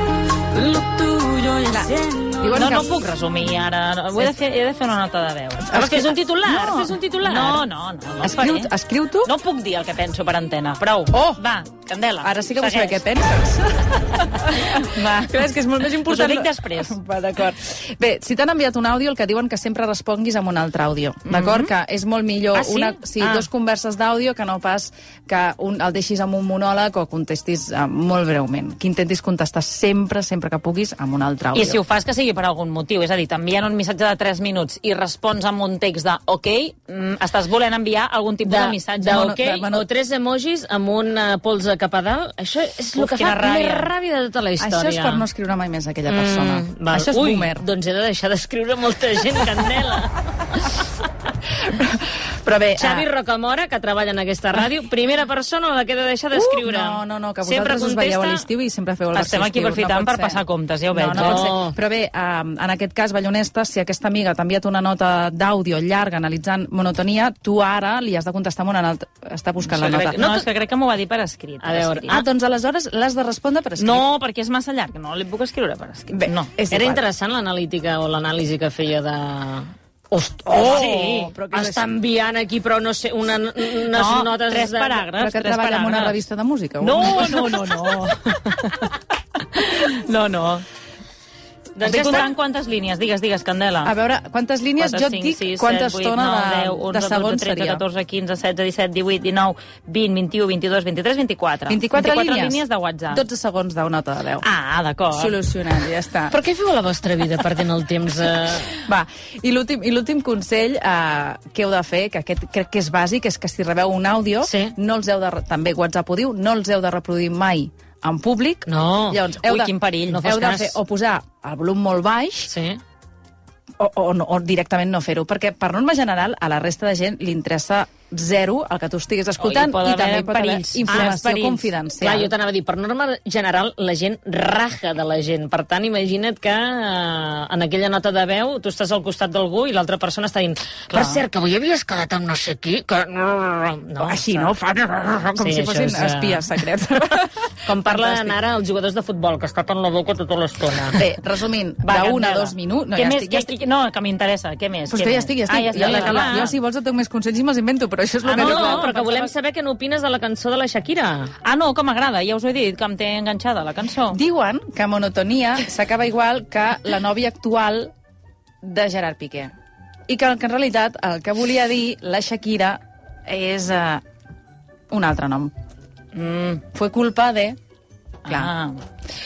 Lo tuyo ya. Diuen No, que... no puc resumir ara. No, Ho he, de fer, he de fer una nota de veu. Però fes un titular, No. fes un titular. No, no, no. no Escriu, faré. escriu tu? No puc dir el que penso per antena. Prou. Oh! Va, Candela. Ara sí que vull saber què penses. Va. Clar, és que és molt més important... Us ho dic després. Va, d'acord. Bé, si t'han enviat un àudio, el que diuen que sempre responguis amb un altre àudio, d'acord? Que és molt millor Ah, sí? una, sí, Ah. dos converses d'àudio que no pas que un, el deixis amb un monòleg o contestis uh, molt breument. Que intentis contestar sempre, sempre que puguis, amb un altre àudio. I si ho fas que sigui per algun motiu, és a dir, t'envien un missatge de 3 minuts i respons amb un text de OK, mm, estàs volent enviar algun tipus de, missatge. de, ok, de mono- o tres emojis amb un uh, cap a dalt. Això és el que fa ràbia. més ràbia de tota la història. Això és per no escriure mai més aquella persona. Mm, val. Això és Ui, boomer. doncs he de deixar d'escriure molta gent, Candela. Però bé... Xavi ah, Rocamora, que treballa en aquesta ràdio, primera persona a la que he de deixar d'escriure. Uh, no, no, no, que Sempre vosaltres us veieu a contesta- l'estiu i sempre feu el Estem versió aquí estiu, aprofitant no per passar comptes, ja ho veig, No, no pot ser. No. Però bé, um, en aquest cas, Ballonesta, si aquesta amiga t'ha enviat una nota d'àudio llarga analitzant monotonia, tu ara li has de contestar amb una nota. Està buscant la Que nota. crec, no, és que crec que m'ho va dir per escrit. A veure, ah, doncs aleshores l'has de respondre per escrit. No, perquè és massa llarg, no li puc escriure per escrit. Bé, no. és Era igual. interessant l'analítica o l'anàlisi que feia de... Host, Oh, sí, però que és està enviant aquí, però no sé, una, unes No, notes... tres de... paràgrafs. Però que tres treballa en una paràgrafs. revista de música. No, no, no, no. no, no. Doncs ja comptant quantes línies. Digues, digues, Candela. A veure, quantes línies? 4, jo et 5, dic 6, quanta 7, 8, estona 9, de, 10, 11, de segons 12, 13, seria. 14, 15, 16, 17, 18, 19, 20, 21, 22, 23, 24. 24, línies? línies de WhatsApp. 12 segons de nota de veu. Ah, d'acord. Solucionat, ja està. Per què feu a la vostra vida perdent el temps? Eh... Va, i l'últim i l'últim consell eh, que heu de fer, que aquest crec que és bàsic, és que si rebeu un àudio, Sí. no els heu de, també WhatsApp ho diu, no els heu de reproduir mai en públic. No. Llavors, heu Ui, de, quin perill. No heu de fer, o posar el volum molt baix Sí. o, o, no, o directament no fer-ho, perquè per norma general a la resta de gent li interessa zero el que tu estiguis escoltant Oh, i i també pot haver. Ah, informació perills. confidencial. Clar, jo t'anava a dir, per norma general, la gent raja de la gent. Per tant, imagina't que eh, en aquella nota de veu tu estàs al costat d'algú i l'altra persona està dient per cert, que avui havies quedat amb no sé qui, que... No, Així, no? Fan com Sí, si fossin és, eh, espies secrets. Com parlen ara els jugadors de futbol, que es tapen la boca tota l'estona. Bé, resumint, Va, d'un a dos minuts... No, ja més? estic, ja estic. No, que m'interessa. Què més? Pues Què que ja estic, ja estic. Ah, ja ja, estic. ja, clar. jo, si vols et dono més consells i me'ls invento, però això és el Ah, que No, no, no, però que volem saber què n'opines de la cançó de la Shakira. Ah, no, que m'agrada, ja us ho he dit, que em té enganxada la cançó. Diuen que Monotonia s'acaba igual que la nòvia actual de Gerard Piqué. I que, que en realitat el que volia dir la Shakira és uh, un altre nom. Mm. Fue culpa de... Clar. Ah.